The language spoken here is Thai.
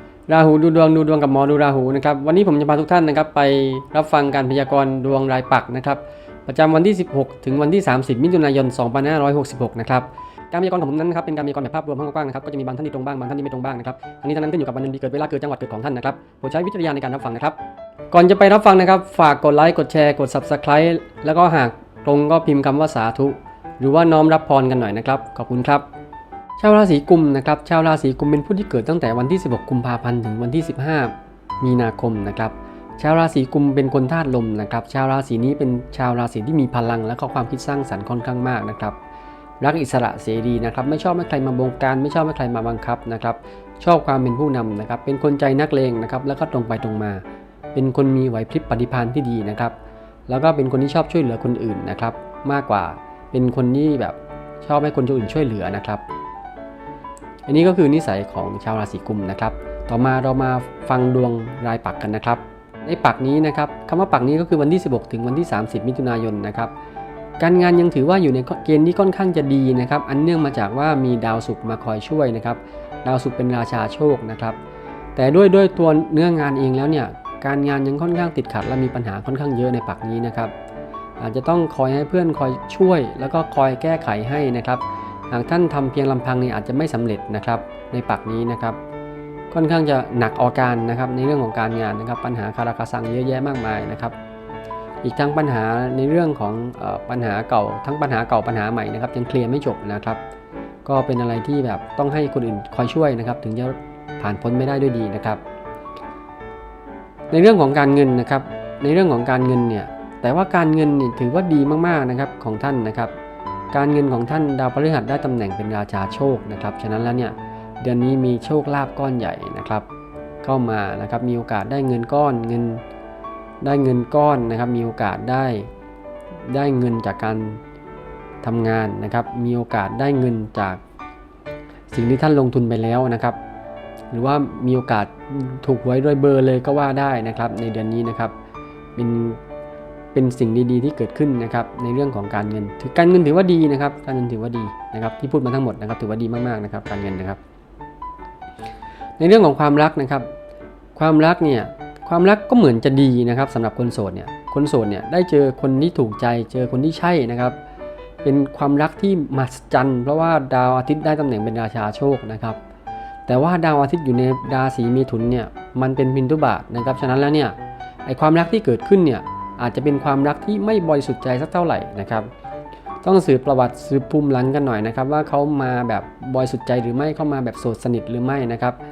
ราหูดูดวงดูดวงกับหมอดูราหูนะครับวันนี้ผมจะพาทุกท่านนะครับไปรับฟังการพยากรณ์ดวงรายปักนะครับประจำวันที่ 16 ถึงวันที่ 30 มิถุนายน 2566 นะครับการพยากรณ์ของผมนั้นนะครับเป็นการพยากรณ์แบบภาพรวมกว้างๆนะครับก็จะมีบางท่านที่ตรงบ้างบางท่านที่ไม่ตรงบ้างนะครับทั้งนี้ทั้งนั้นขึ้นอยู่กับวันเดือนปีเกิดเวลาเกิดจังหวัดเกิดของท่านนะครับโปรดใช้วิจารณญาณในการรับฟังนะครับก่อนจะไปรับฟังนะครับฝากกดไลค์กดแชร์กด subscribe แล้วก็หากตรงก็พิมพ์คำว่าสาธุ หรือว่าน้อมรับพรกันหน่อยนะครับขอบคุณครับ ชาวราศีกุมนะครับชาวราศีกุมเป็นผู้ที่เกิดตั้งแต่วันที่ 16 กุมภาพันธ์ถึงวันที่ 15 มีนาคมนะครับชาวราศีกุมเป็นคนธาตุลมนะครับชาวราศีนี้เป็นชาวราศีที่มีพลังและก็ความคิดสร้างสรรค์ค่อนข้างมากนะครับรักอิสระเสรีนะครับไม่ชอบให้ใครมาบงการ ไม่ชอบให้ใครมาบังคับนะครับชอบความเป็นผู้นำนะครับเป็นคนใจนักเลงนะครับแล้วก็ตรงไปตรงมา เป็นคนมีไหวพริบปฏิภาณที่ดีนะครับแล้วก็เป็นคนที่ชอบช่วยเหลือคนอื่นนะครับมากกว่าเป็นคนที่แบบชอบให้คนอื่นช่วยเหลือนะครับ อันนี้ก็คือนิสัยของชาวราศีกุมนะครับ ต่อมาเรามาฟังดวงรายปักกันนะครับ ในปักนี้นะครับคำว่าปักนี้ก็คือวันที่ 16 ถึงวันที่ 30 มิถุนายนนะครับการงานยังถือว่าอยู่ในเกณฑ์ที่ค่อนข้างจะดีนะครับ อันเนื่องมาจากว่ามีดาวศุกร์มาคอยช่วยนะครับ ดาวศุกร์เป็นราชาโชคนะครับ แต่ด้วยด้วยตัวเนื้องานเองแล้วเนี่ย การงานยังค่อนข้างติดขัด และมีปัญหาค่อนข้างเยอะในปักนี้นะครับ อาจจะต้องคอยให้เพื่อนคอยช่วย แล้วก็คอยแก้ไขให้นะครับ หากท่านทำเพียงลำพังนี่อาจจะไม่สำเร็จนะครับในปักนี้นะครับ ค่อนข้างจะหนักออการนะครับในเรื่องของการงานนะครับ ปัญหาคาราคาซังเยอะแยะมากมายนะครับ อีกทั้งปัญหาในเรื่องของปัญหาเก่า ทั้งปัญหาเก่าปัญหาใหม่นะครับยังเคลียร์ไม่จบนะครับ ก็เป็นอะไรที่แบบต้องให้คนอื่นคอยช่วยนะครับ ถึงจะผ่านพ้นไม่ได้ด้วยดีนะครับ ในเรื่องของการเงินนะครับ ในเรื่องของการเงินเนี่ยแต่ว่าการเงินนี่ถือว่าดีมากๆนะครับของท่านนะครับ การเงินของท่านดาวพฤหัสได้ตำแหน่งเป็นราชาโชคนะครับ ฉะนั้นแล้วเนี่ยเดือนนี้มีโชคลาภก้อนใหญ่นะครับ เข้ามานะครับมีโอกาสได้เงินก้อนเงิน ได้เงินก้อนนะครับ มีโอกาสได้ได้เงินจากการทำงานนะครับ มีโอกาสได้เงินจากสิ่งที่ท่านลงทุนไปแล้วนะครับ หรือว่ามีโอกาสถูกไว้ด้วยเบอร์เลยก็ว่าได้นะครับ ในเดือนนี้นะครับ เป็น เป็นสิ่งดีๆ ที่เกิดขึ้นนะครับในเรื่องของการเงินถือการเงินถือว่าดีนะครับ การเงินถือว่าดีนะครับที่พูดมาทั้งหมดนะครับถือว่าดีมากๆนะครับการเงินนะครับ ในเรื่องของความรักนะครับ ความรักเนี่ยความรักก็เหมือนจะดีนะครับสำหรับคนโสดเนี่ยคนโสดเนี่ยได้เจอคนที่ถูกใจ เจอคนที่ใช่นะครับ เป็นความรักที่มหัศจรรย์เพราะว่าดาวอาทิตย์ได้ตำแหน่งเป็นราชาโชคนะครับ แต่ว่าดาวอาทิตย์อยู่ในราศีมีถุนเนี่ยมันเป็นพินทุบาทนะครับฉะนั้นแล้วเนี่ยไอความรักที่เกิดขึ้นเนี่ย อาจจะเป็นความรักที่ไม่บริสุทธิ์ใจสักเท่าไหร่นะครับ ต้องสืบประวัติสืบภูมิหลังกันหน่อยนะครับ ว่าเขามาแบบบริสุทธิ์ใจหรือไม่เข้ามาแบบโสดสนิทหรือไม่นะครับ